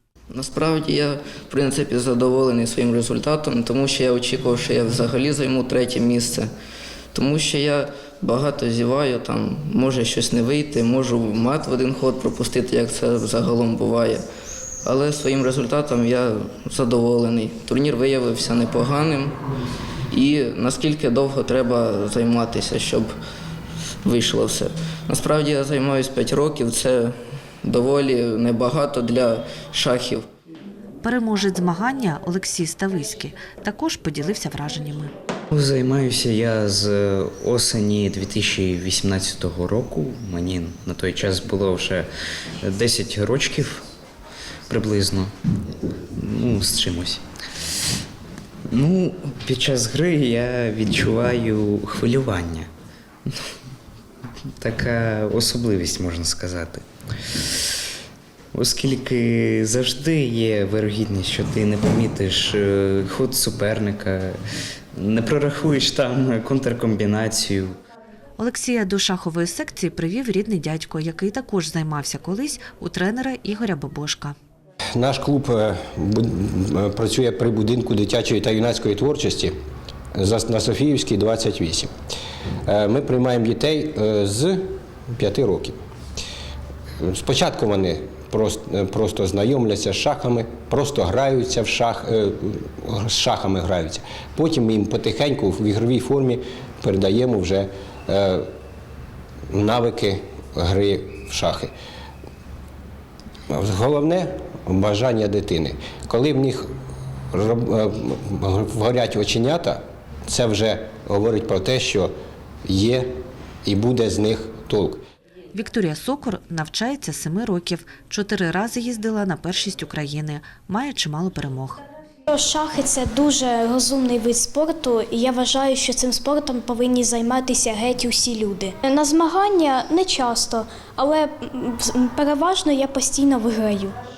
Насправді я в принципі задоволений своїм результатом, тому що я очікував, що я взагалі займу третє місце. Тому що я багато зіваю, там може щось не вийти, можу мат в один ход пропустити, як це загалом буває. Але своїм результатом я задоволений. Турнір виявився непоганим. І наскільки довго треба займатися, щоб вийшло все. Насправді я займаюся 5 років, це доволі небагато для шахів. Переможець змагання Олексій Стависький також поділився враженнями. Займаюся я з осені 2018 року. Мені на той час було вже 10 рочків приблизно. Ну, з чимось. Ну, під час гри я відчуваю хвилювання. Така особливість, можна сказати. Оскільки завжди є вирогідність, що ти не помітиш е, ход суперника, не прорахуєш там контркомбінацію. Олексія до шахової секції привів рідний дядько, який також займався колись у тренера Ігоря Бабошка. Наш клуб е, е, працює при будинку дитячої та юнацької творчості на Софіївській 28. Е, Ми приймаємо дітей з 5 років. Спочатку вони просто, знайомляться з шахами, просто граються в шах, з шахами граються. Потім їм потихеньку в ігровій формі передаємо вже навики гри в шахи. Головне бажання дитини. Коли в них е, горять оченята, це вже говорить про те, що є і буде з них толк. Вікторія Сокор навчається семи років. Чотири рази їздила на першість України. Має чимало перемог. Шахи це дуже розумний вид спорту, і я вважаю, що цим спортом повинні займатися геть усі люди. На змагання не часто, але переважно я постійно виграю.